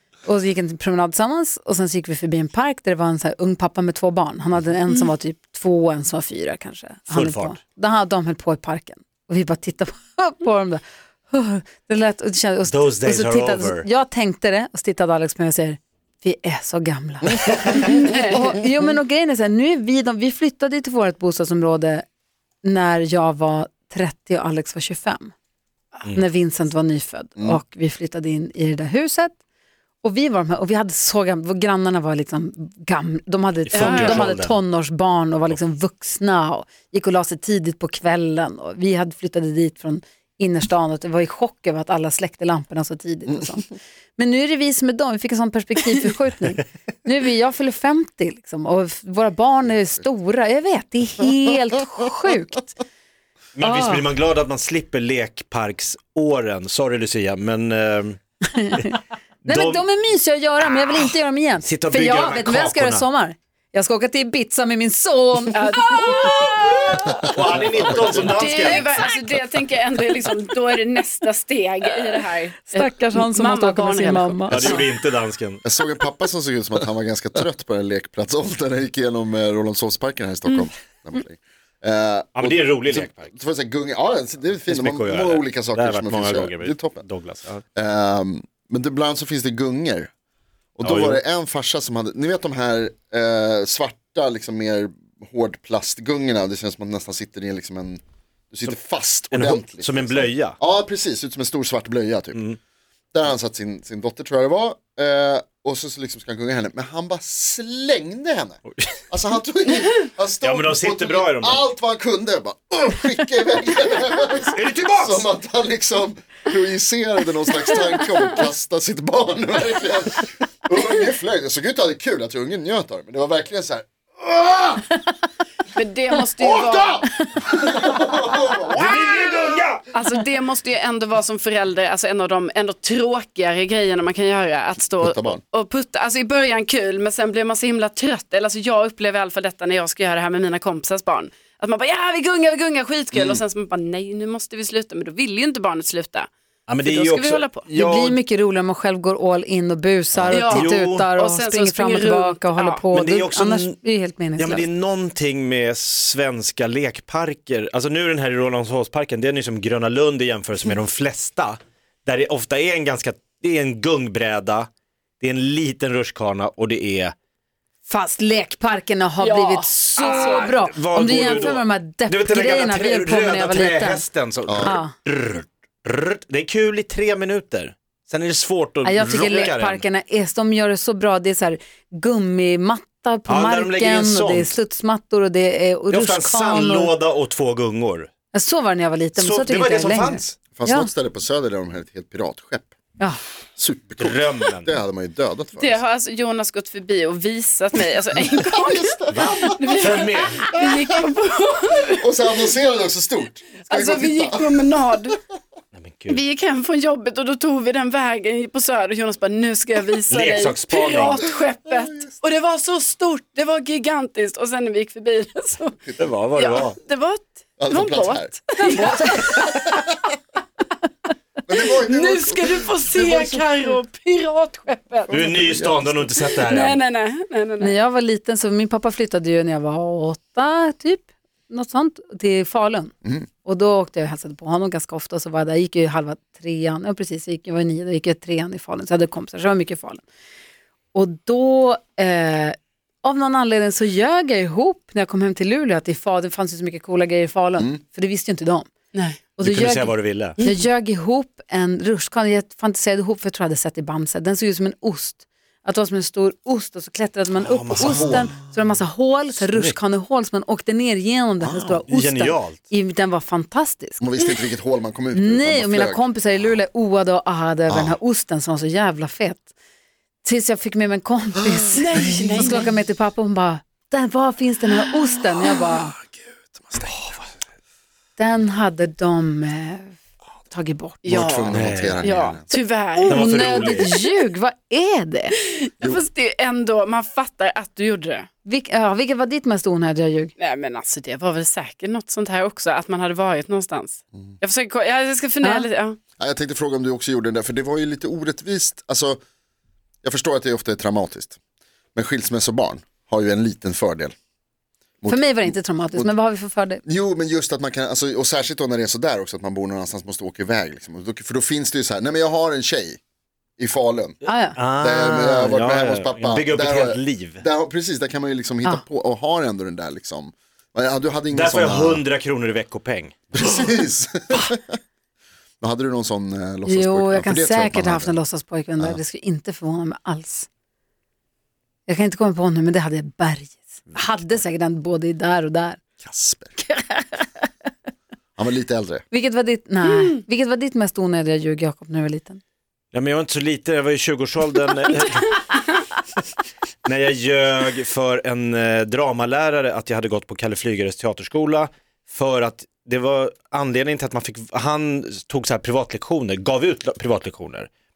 Och så gick en promenad tillsammans och sen så gick vi förbi en park där det var en så här ung pappa med två barn. Han hade en som var typ två och en som var fyra kanske. Han höll Mm. Full på. fart. Det här, de höll på i parken. Och vi bara tittade på, på dem där. Det lät och det kändes. Och, Those days och så are tittade, over. Jag tänkte det och så tittade Alex på mig och säger vi är så gamla. och, jo men och grejen är så här, nu är vi, de, vi flyttade ju till vårt bostadsområde när jag var 30 och Alex var 25. När Vincent var nyfödd och vi flyttade in i det där huset. Och vi var de här, och vi hade så gamla, grannarna var liksom gamla, de hade, de hade fyrtioårsåldern. tonårsbarn och var liksom vuxna och gick och la sig tidigt på kvällen. Och vi hade flyttade dit från innerstan och det var i chock över att alla släckte lamporna så tidigt. Och sånt. Men nu är det vi som är dem, vi fick en sån perspektivförskjutning. nu är vi, jag fyller 50 liksom, och f- våra barn är stora, jag vet, det är helt sjukt. Men visst blir man glad att man slipper lekparksåren. Sorry Lucia, men... Eh, Nej, men de är mysiga att göra, men jag vill inte göra dem igen. Sitta och För bygga de jag, här vet du vad jag ska göra i kakorna. sommar? Jag ska åka till Ibiza med min son. Och han är 19 som Det, är ju, dansken. ver- alltså, det jag tänker ändå är liksom, då är det nästa steg i det här. Stackars han som måste åka med sin mamma. Ja, det gjorde inte dansken. Jag såg en pappa som såg ut som att han var ganska trött på den lekplatsåldern. Han gick igenom eh, Rålambshovsparken här i Stockholm. Eh, Mm. Ja, men det är en rolig Så- lekpark. så får jag säga, gunga, ja, det är fint. finns Man mycket att göra många där. olika Det saker har som varit man många finns gånger göra. Det är med toppen. Douglas. Ja. Ehm, men det- ibland så finns det gungor. Och då Ja, var jo. det en farsa som hade, ni vet de här eh, svarta, liksom mer hårdplastgungorna. Det känns som att man nästan sitter i liksom en, du sitter fast En, ordentligt. som en liksom. blöja. Ja, precis. Ut som en stor svart blöja typ. Mm. Där har han satt sin, sin dotter tror jag det var. Eh, och så, så liksom ska han gunga henne, men han bara slängde henne. Alltså han tog in, han stod Ja, men de och sitter tog in bra i de där. allt vad han kunde. Jag bara, "Åh, skicka iväg henne. Är du tillbaks? Som att han liksom projicerade någon slags tanke om att kasta sitt barn. verkligen. Ungen flög, det såg ut att ha det kul, jag tror ungen njöt av det. Men det var verkligen så här. Men det måste ju vara, alltså det måste ju ändå vara som förälder, alltså en av de ändå tråkigare grejerna man kan göra. Att stå Putta barn. och putta, alltså i början kul men sen blir man så himla trött. Eller alltså jag upplever i alla fall detta när jag ska göra det här med mina kompisars barn. Att man bara ja vi gungar, vi gungar, skitkul Mm. och sen så man bara nej nu måste vi sluta men då vill ju inte barnet sluta. Ja, men det För är då ju ska vi också- hålla på. Ja, Det blir mycket roligare om man själv går all in och busar och Ja. tittutar Jo. och, Och sen så springer fram och springer runt. tillbaka och håller Ja. på. Men det är Då- också Annars en- blir det helt Ja meningslöst. men det är någonting med svenska lekparker, alltså nu den här i Rålambshovsparken, den är ju som Gröna Lund i jämförelse med de flesta, där det ofta är en ganska, det är en gungbräda, det är en liten rutschkana och det är Fast lekparkerna har Ja. blivit så bra. Alltså, var Om du går du jämför då? med de här Du vet den där deppgrejerna gamla vi trä, höll på med när jag röda var liten. trähästen. Så, Ja. rrr, rrr. Det är kul i tre minuter, sen är det svårt att Ja, jag tycker rocka den. lekparkerna är, de gör det så bra. Det är så här gummimatta på Ja, där de lägger in marken och det är sånt. studsmattor och det är och Det är ofta en rutschkanor. sandlåda och två gungor. Ja, Så var det när jag var liten, men så, Så, tycker det var inte det jag som längre. fanns. Det fanns Ja. något ställe på söder där de hade ett helt piratskepp. Ja. Supercoolt. Drömmen. Det hade man ju dödat för. Det har alltså Jonas gått förbi och visat mig alltså en gång. Följ med. Vi gick på, Och så annonserade det också stort. Ska alltså, gå och vi titta? gick promenad Nej, men gud. Vi gick hem från jobbet och då tog vi den vägen på Söder och Jonas bara nu ska jag visa dig Leksaksspaning. piratskeppet. Mm. Och det var så stort, det var gigantiskt och sen när vi gick förbi det så, Det var vad det var. ja, det var, ett, Ja, det det var var en plats båt. här. Men det var ju- det var- Nu ska du få Det var se så sjukt. Carro, piratskeppet. Du är ny i stan, du har nog inte sett det här Nej, än. nej, nej, nej, nej, När nej. jag var liten, så min pappa flyttade ju när jag var åtta, typ, något sånt, till Falun. Mm. Och då åkte jag och hälsade på honom ganska ofta, och så var jag där, jag gick ju halva trean, ja precis, jag, gick, jag var nio, då gick jag trean i Falun, så jag hade kompisar, så jag var mycket i Falun. Och då, eh, av någon anledning så ljög jag ihop när jag kom hem till Luleå att det, i Falun, det fanns ju så mycket coola grejer i Falun, för det visste ju inte de. nej. Och Mm. Du då kunde ljög- säga vad du ville. jag ljög ihop en rutschkana, jag fantiserade ihop för jag tror jag hade sett i Bamse. Den såg ut som en ost. Att det var som en stor ost och så klättrade man upp på osten. Så var det en massa hål, så här rutschkanehål som man åkte ner genom den här Ah, stora osten. genialt. I, den var fantastisk. Mm. Man visste inte vilket hål man kom ut ur, utan Nej, man och mina flög. kompisar i Luleå oade och ahade över den här Ah. osten som var så jävla fet. Tills jag fick med mig en kompis nej, och skulle åka med till pappa och hon bara, där, var finns den här osten? Jag Ah, bara, den hade de eh, tagit bort. Man var tvungen Ja, att hantera den ja, grejen. tyvärr. var för Onödigt ljug, vad är det? Fast det är ändå, man fattar att du gjorde det. Vilk, ja, vilket var ditt mest onödiga ljug? Nej men alltså det var väl säkert något sånt här också, att man hade varit någonstans. Jag, försöker, ko- ja, jag ska fundera Ja. lite. Ja. Ja, Jag tänkte fråga om du också gjorde den där, för det var ju lite orättvist. Alltså, jag förstår att det ofta är traumatiskt. Men skilsmässobarn har ju en liten fördel. Mot- För mig var det inte traumatiskt, men vad har vi för fördel? Jo, men just att man kan, alltså, och särskilt då när det är sådär också, att man bor någon annanstans måste åka iväg. Liksom. Och då, för då finns det ju så här, nej men jag har en tjej i Falun. Ah, ja. Där, men jag har varit med hemma hos pappa. Bygga upp Där ett har- helt liv. Där, har- precis, där kan man ju liksom Ah. hitta på och har ändå den där liksom. Ja, du hade ingen Där får jag sån. 100 kronor i veckopeng. Precis. Men hade du någon sån eh, låtsaspojkvän? Jo, För jag kan det tror jag att säkert man ha haft hade. en låtsaspojkvän där, det skulle inte förvåna mig alls. Jag kan inte komma på nu, men det hade jag bergis. Jag Hade säkert den både där och där. Kasper. Han var lite äldre. Vilket var ditt, nej. Mm. Vilket var ditt mest onödiga ljug, Jakob, när du var liten? Ja, men jag var inte så liten, jag var i 20-årsåldern. eh, när jag ljög för en eh, dramalärare att jag hade gått på Kalle Flygares teaterskola. För att det var anledningen till att man fick, han tog så här privatlektioner, gav ut la- privatlektioner.